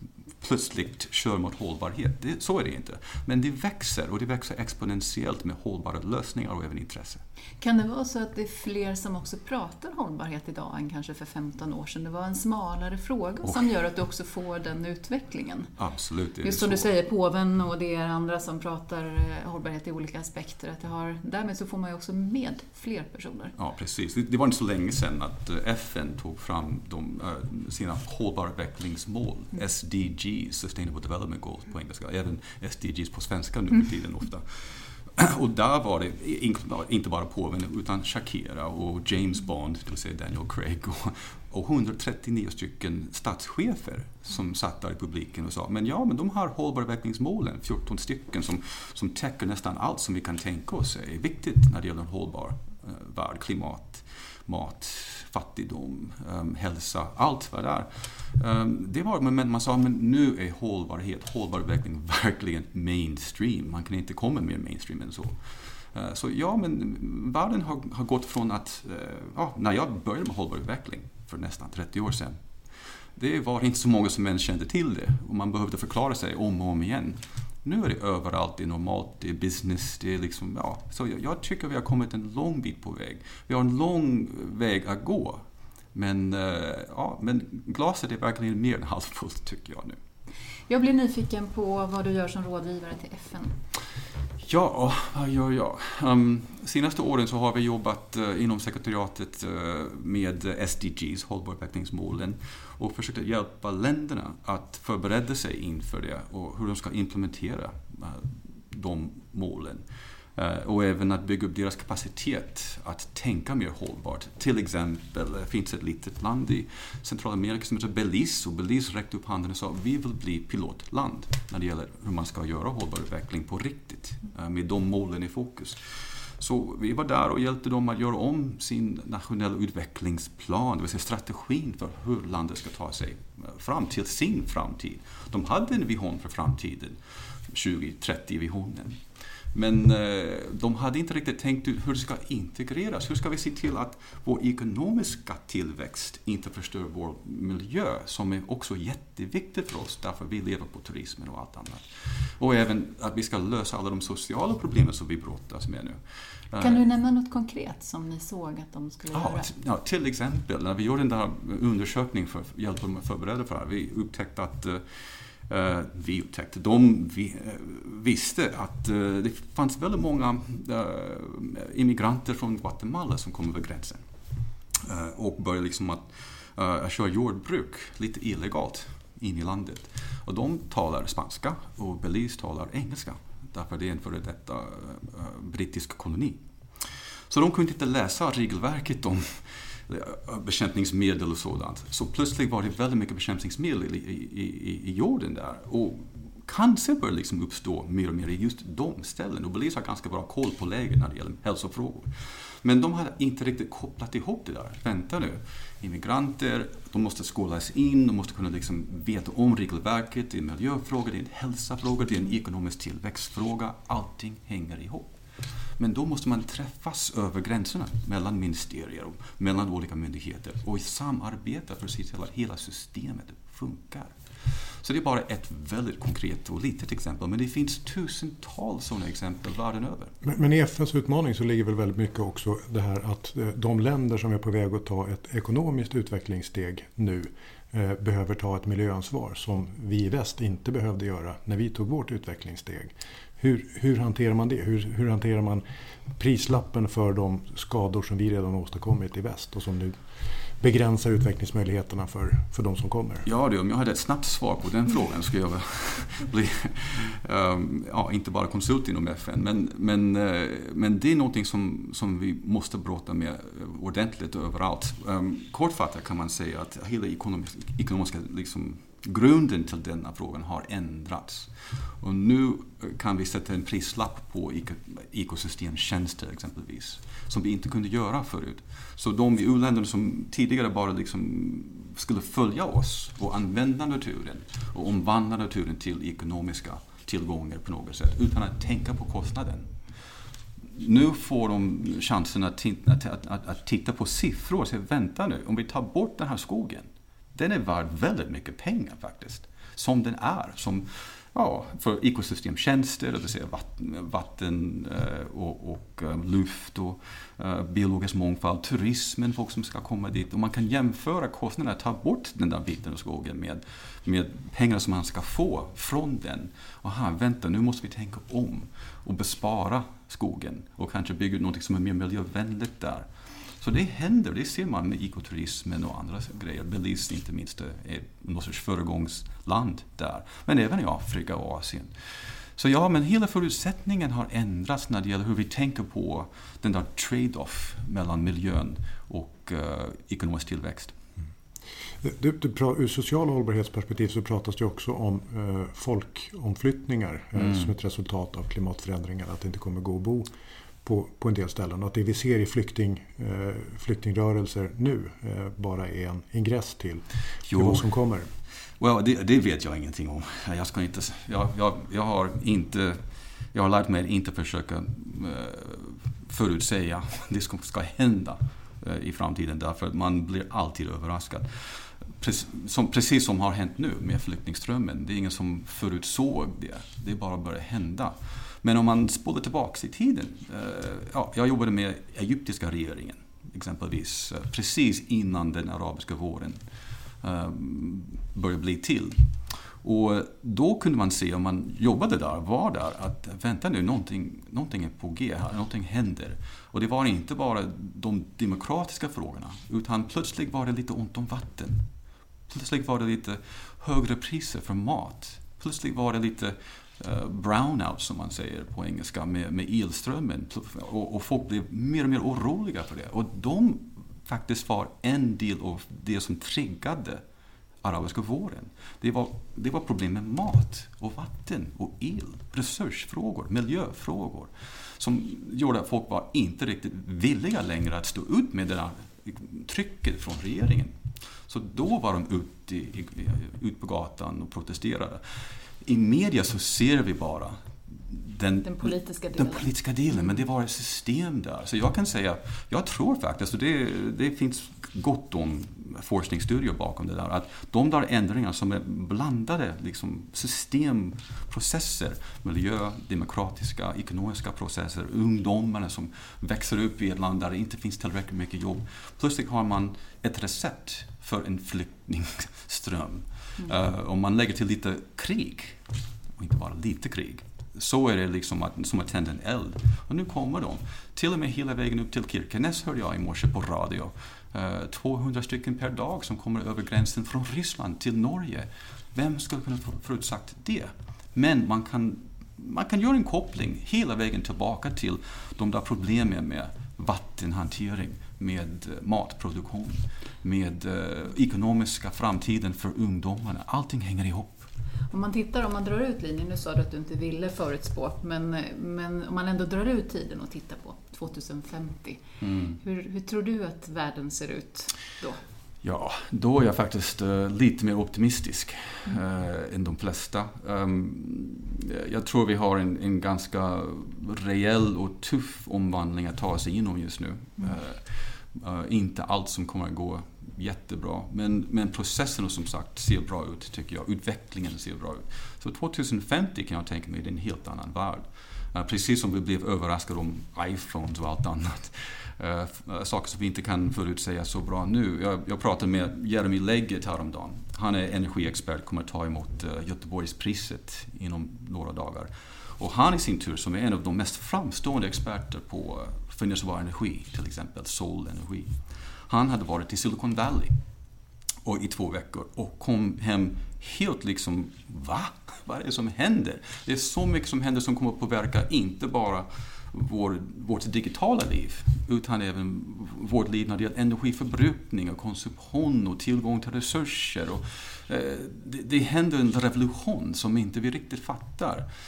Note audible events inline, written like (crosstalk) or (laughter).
plötsligt kör mot hållbarhet. Det, så är det inte. Men det växer och det växer exponentiellt med hållbara lösningar och även intresse. Kan det vara så att det är fler som också pratar hållbarhet idag än kanske för 15 år sedan? Det var en smalare fråga oh. som gör att du också får den utvecklingen. Absolut. Just som så. du säger, påven och det är andra som pratar eh, hållbarhet i olika aspekter. Att det har, därmed så får man ju också med fler personer. Ja, precis. Det var inte så länge sedan att eh, FN tog fram de, eh, sina hållbara utvecklingsmål, mm. SDG, Sustainable Development Goals på engelska, även SDGs på svenska nu för mm. tiden ofta. (clears throat) Och där var det inte bara påven utan Shakira och James Bond, det vill säga Daniel Craig och, 139 stycken statschefer som satt där i publiken och sa men ja, men de har hållbarhetsmålen, 14 stycken som, som täcker nästan allt som vi kan tänka oss är viktigt när det gäller en hållbar eh, värld, klimat, mat, fattigdom, um, hälsa, allt vad det är. Um, det var, men man sa men nu är hållbarhet, hållbar utveckling (laughs) verkligen mainstream. Man kan inte komma mer mainstream än så. Uh, så ja, men världen har, har gått från att, uh, ja, när jag började med hållbar utveckling för nästan 30 år sedan, det var inte så många som ens kände till det och man behövde förklara sig om och om igen. Nu är det överallt, det är normalt, det är business, det är liksom, ja. Så jag, jag tycker vi har kommit en lång bit på väg. Vi har en lång väg att gå. Men, eh, ja, men glaset är verkligen mer än halvfullt tycker jag nu. Jag blir nyfiken på vad du gör som rådgivare till FN. Ja, vad gör jag? Um, senaste åren så har vi jobbat uh, inom sekretariatet uh, med SDGs, hållbarhetsmålen, och försökt hjälpa länderna att förbereda sig inför det och hur de ska implementera uh, de målen. Eh, och även att bygga upp deras kapacitet att tänka mer hållbart. Till exempel eh, det finns ett litet land i Centralamerika som heter Belize och Belize räckte upp handen och sa vi vill bli pilotland när det gäller hur man ska göra hållbar utveckling på riktigt eh, med de målen i fokus. Så vi var där och hjälpte dem att göra om sin nationella utvecklingsplan, det vill säga strategin för hur landet ska ta sig fram till sin framtid. De hade en vision för framtiden, 2030-visionen. Men eh, de hade inte riktigt tänkt ut hur det ska integreras. Hur ska vi se till att vår ekonomiska tillväxt inte förstör vår miljö som är också jätteviktigt för oss därför vi lever på turismen och allt annat. Och även att vi ska lösa alla de sociala problemen som vi brottas med nu. Kan du nämna något konkret som ni såg att de skulle ja, göra? Ja, till exempel när vi gjorde den där undersökningen för att hjälpa dem att förbereda för det här. Vi upptäckte att Eh, vi upptäckte, de vi, eh, visste att eh, det fanns väldigt många immigranter från Guatemala som kom över gränsen och började liksom att uh, köra jordbruk lite illegalt in i landet. Och de talar spanska och Belize talar engelska därför det är en före detta brittisk koloni. Så de kunde inte läsa regelverket om Eh, bekämpningsmedel och sådant. Så plötsligt var det väldigt mycket bekämpningsmedel i, i, i, i jorden där. Och cancer började liksom uppstå mer och mer i just de ställena. Och Belize har ganska bra koll på läget när det gäller hälsofrågor. Men de hade inte riktigt kopplat ihop det där. Vänta nu, immigranter, de måste skolas in, de måste kunna liksom veta om regelverket, det är en miljöfråga, det är en hälsofråga, det är en ekonomisk tillväxtfråga. Allting hänger ihop. Men då måste man träffas över gränserna mellan ministerier och mellan olika myndigheter och samarbeta för att se till att hela systemet funkar. Så det är bara ett väldigt konkret och litet exempel, men det finns tusentals sådana exempel världen över. Men, men i FNs utmaning så ligger väl väldigt mycket också det här att eh, de länder som är på väg att ta ett ekonomiskt utvecklingssteg nu eh, behöver ta ett miljöansvar som vi i väst inte behövde göra när vi tog vårt utvecklingssteg. Hur, hur hanterar man det? Hur, hur hanterar man prislappen för de skador som vi redan åstadkommit i väst och som nu begränsar utvecklingsmöjligheterna för, för de som kommer? Ja du, om jag hade ett snabbt svar på den frågan skulle jag (laughs) bli, um, ja, inte bara konsult inom FN, men, men, eh, men det är någonting som, som vi måste bråta med ordentligt överallt. Um, kortfattat kan man säga att hela ekonomiska, ekonomiska liksom, grunden till denna frågan har ändrats. Och nu kan vi sätta en prislapp på ekosystemtjänster exempelvis, som vi inte kunde göra förut. Så de i u-länderna som tidigare bara liksom skulle följa oss och använda naturen och omvandla naturen till ekonomiska tillgångar på något sätt, utan att tänka på kostnaden. Nu får de chansen att, att, att, att titta på siffror och säga, vänta nu, om vi tar bort den här skogen, den är värd väldigt mycket pengar faktiskt. Som den är. Som, ja, för ekosystemtjänster, det vill säga vatten, vatten och, och, eh, luft och eh, biologisk mångfald, turismen, folk som ska komma dit. Och man kan jämföra kostnaderna, ta bort den där biten av skogen med, med pengar som man ska få från den. Och här, vänta, nu måste vi tänka om och bespara skogen och kanske bygga ut något som är mer miljövänligt där. Så det händer, det ser man med ekoturismen och andra grejer. Belize inte minst är något sorts föregångsland där. Men även i Afrika och Asien. Så ja, men hela förutsättningen har ändrats när det gäller hur vi tänker på den där trade-off mellan miljön och uh, ekonomisk tillväxt. Mm. Du, du, ur social hållbarhetsperspektiv så pratas det också om eh, folkomflyttningar eh, mm. som ett resultat av klimatförändringar. Att det inte kommer gå att bo på, på en del ställen. Och att det vi ser i flykting, eh, flyktingrörelser nu eh, bara är en ingress till, till vad som kommer. Well, det, det, vet jag ingenting om. Jag, ska inte, jag, jag, jag, har inte, jag har lärt mig att inte försöka eh, förutsäga (laughs) det som ska hända eh, i framtiden därför att man blir alltid överraskad. Precis som, precis som har hänt nu med flyktingströmmen. Det är ingen som förutsåg det. Det bara började hända. Men om man spolar tillbaks i tiden. Eh, ja, jag jobbade med egyptiska regeringen exempelvis eh, precis innan den arabiska våren eh, började bli till. Och då kunde man se, om man jobbade där, var där, att vänta nu, någonting, någonting är på G här, någonting händer. Och det var inte bara de demokratiska frågorna, utan plötsligt var det lite ont om vatten. Plötsligt var det lite högre priser för mat. Plötsligt var det lite Eh, brownout som man säger på engelska med, med elströmmen. Och, och, folk blev mer och mer oroliga för det. Och de faktiskt var en del av det som triggade arabiska våren. Det var, det var problem med mat och vatten och el, resursfrågor, miljöfrågor som gjorde att folk var inte riktigt villiga längre att stå ut med det där trycket från regeringen. Så då var de ute ut på gatan och protesterade i media så ser vi bara den, den, politiska delen. Den politiska delen, men det var ett system där. Så jag kan säga, jag tror faktiskt, och det, det finns gott om forskningsstudier bakom det där, att de där ändringarna som är blandade liksom, systemprocesser, miljö, demokratiska, ekonomiska processer, ungdomarna som växer upp i ett land där det inte finns tillräckligt mycket jobb. Plötsligt har man ett recept för en flyktingström Mm. Om man lägger till lite krig, och inte bara lite krig, så är det liksom att, som att tända en eld. Och nu kommer de. Till och med hela vägen upp till Kirkenes hörde jag i morse på radio. Eh, 200 stycken per dag som kommer över gränsen från Ryssland till Norge. Vem skulle kunna förutsagt det? Men man kan, man kan göra en koppling hela vägen tillbaka till de där problemen med vattenhantering, med eh, matproduktion, med eh, ekonomiska framtiden för ungdomarna. Allting hänger ihop. Om man tittar, om man drar ut linjen, nu sa du att du inte ville förutspå, men, men om man ändå drar ut tiden och tittar på 2050, mm. hur, hur tror du att världen ser ut då? Ja, då är jag faktiskt uh, lite mer optimistisk uh, än de flesta. Um, jag tror vi har en, en, ganska rejäl och tuff omvandling att ta sig igenom just nu. Uh, inte allt som kommer att gå jättebra. Men, men processen som sagt ser bra ut tycker jag. Utvecklingen ser bra ut. Så 2050 kan jag tänka mig det är en helt annan värld. Precis som vi blev överraskade om iPhones och allt annat. Eh, eh, saker som vi inte kan förutsäga så bra nu. Jag, jag pratade med Jeremy Legget häromdagen. Han är energiexpert, kommer ta emot eh, Göteborgspriset inom några dagar. Och han i sin tur, som är en av de mest framstående experter på förnyelsebar energi, till exempel solenergi. Han hade varit i Silicon Valley och i två veckor och kom hem helt liksom, va? (laughs) Vad är det som händer? Det är så mycket som händer som kommer att påverka inte bara vår, vårt digitala liv utan även vårt liv när det gäller energiförbrukning och konsumtion och tillgång till resurser. Och, eh, det, det händer en revolution som inte vi riktigt fattar.